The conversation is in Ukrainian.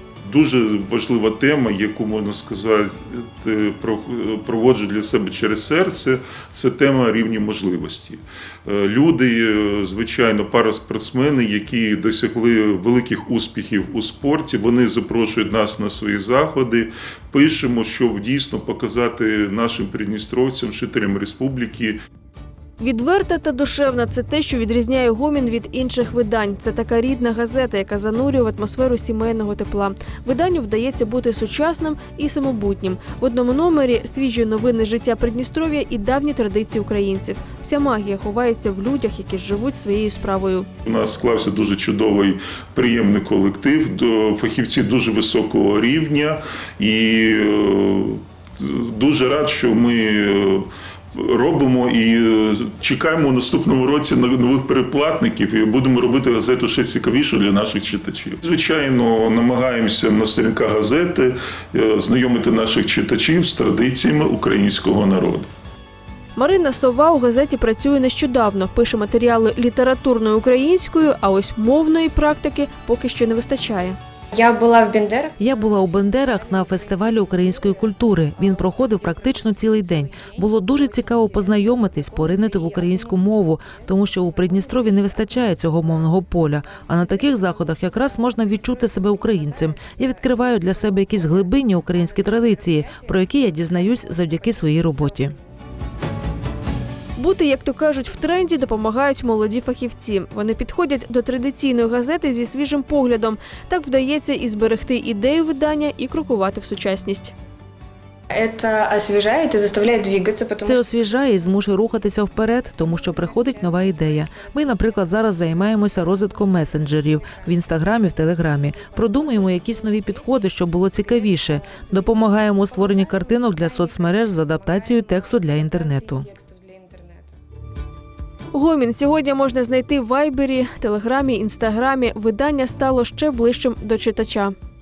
Дуже важлива тема, яку можна сказати, проводжу для себе через серце. Це тема рівні можливості. Е, Люди, е, звичайно, параспортсмени, які досягли великих успіхів у спорті, вони запрошують нас на свої заходи. Пишемо, щоб дійсно показати нашим придністровцям, жителям республіки, Відверта та душевна це те, що відрізняє гомін від інших видань. Це така рідна газета, яка занурює в атмосферу сімейного тепла. Виданню вдається бути сучасним і самобутнім. В одному номері свіжі новини життя Придністров'я і давні традиції українців. Вся магія ховається в людях, які живуть своєю справою. У нас склався дуже чудовий, приємний колектив, фахівці дуже високого рівня, і е, дуже рад, що ми е, робимо і е, чекаємо у наступному році нових переплатників і будемо робити газету ще цікавішу для наших читачів. Звичайно, намагаємося на сторінках газети е, знайомити наших читачів з традиціями українського народу. Марина Сова у газеті працює нещодавно, пише матеріали літературною українською, а ось мовної практики поки що не вистачає. Я була в Бендерах. Я була у Бендерах на фестивалі української культури. Він проходив практично цілий день. Було дуже цікаво познайомитись, поринути в українську мову, тому що у Придністрові не вистачає цього мовного поля. А на таких заходах якраз можна відчути себе українцем. Я відкриваю для себе якісь глибинні українські традиції, про які я дізнаюсь завдяки своїй роботі. Бути, як то кажуть, в тренді допомагають молоді фахівці. Вони підходять до традиційної газети зі свіжим поглядом. Так вдається і зберегти ідею видання, і крокувати в сучасність. Это освежает и заставляет двигаться, Це освіжає і змушує рухатися вперед, тому що приходить нова ідея. Ми, наприклад, зараз займаємося розвитком месенджерів в інстаграмі, в телеграмі. Продумуємо якісь нові підходи, щоб було цікавіше. Допомагаємо у створенні картинок для соцмереж з адаптацією тексту для інтернету. Гомін сьогодні можна знайти в Вайбері, Телеграмі, Інстаграмі. Видання стало ще ближчим до читача.